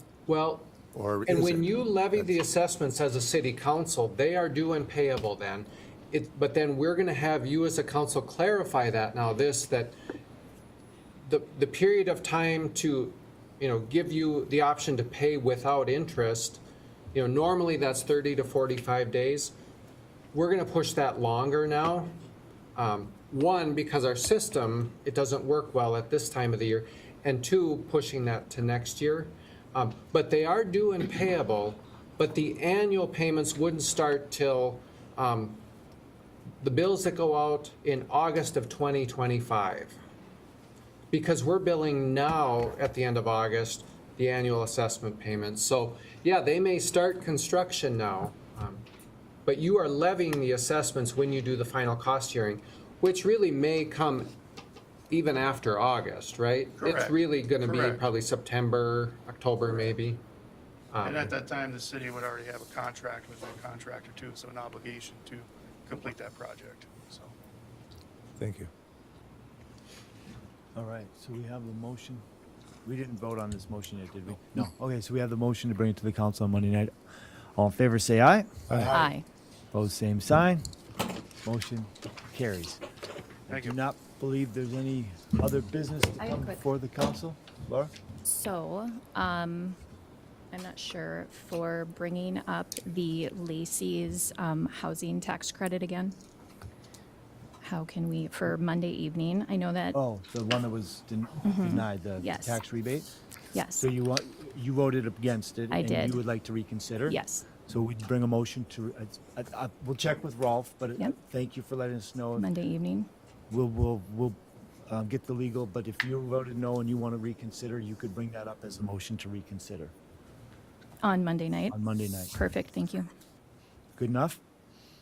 Well, Or and is when it? you levy the assessments as a city council, they are due and payable then. It, but then we're gonna have you as a council clarify that now, this, that the, the period of time to, you know, give you the option to pay without interest, you know, normally that's thirty to forty-five days. We're gonna push that longer now. Um, One, because our system, it doesn't work well at this time of the year, and two, pushing that to next year. Um, But they are due and payable, but the annual payments wouldn't start till um, the bills that go out in August of 2025. Because we're billing now at the end of August, the annual assessment payments. So, yeah, they may start construction now, um, but you are levying the assessments when you do the final cost hearing, which really may come even after August, right? It's Correct. really gonna be Correct. probably September, October maybe. And at that time, the city would already have a contract with that contractor too, so an obligation to complete that project, so. Thank you. All right, so we have the motion. We didn't vote on this motion yet, did we? No. Okay, so we have the motion to bring it to the council on Monday night. All in favor, say aye. Aye. Opposed, same sign. Motion carries. I Thank do you. not believe there's any other business to I got come quick. before the council. Laura? So, um, I'm not sure for bringing up the Lacey's, um, housing tax credit again. How can we, for Monday evening, I know that, Oh, the one that was den- denied, the Mm-hmm. Yes. tax rebate? yes, So you want, you voted against it? I And did. you would like to reconsider? yes, So we'd bring a motion to, I, I, I- we'll check with Rolf, but uh, Yep. thank you for letting us know. Monday evening. We'll, we'll, we'll um, get the legal, but if you voted no and you want to reconsider, you could bring that up as a motion to reconsider On Monday night? on Monday night. Perfect, thank you. Good enough?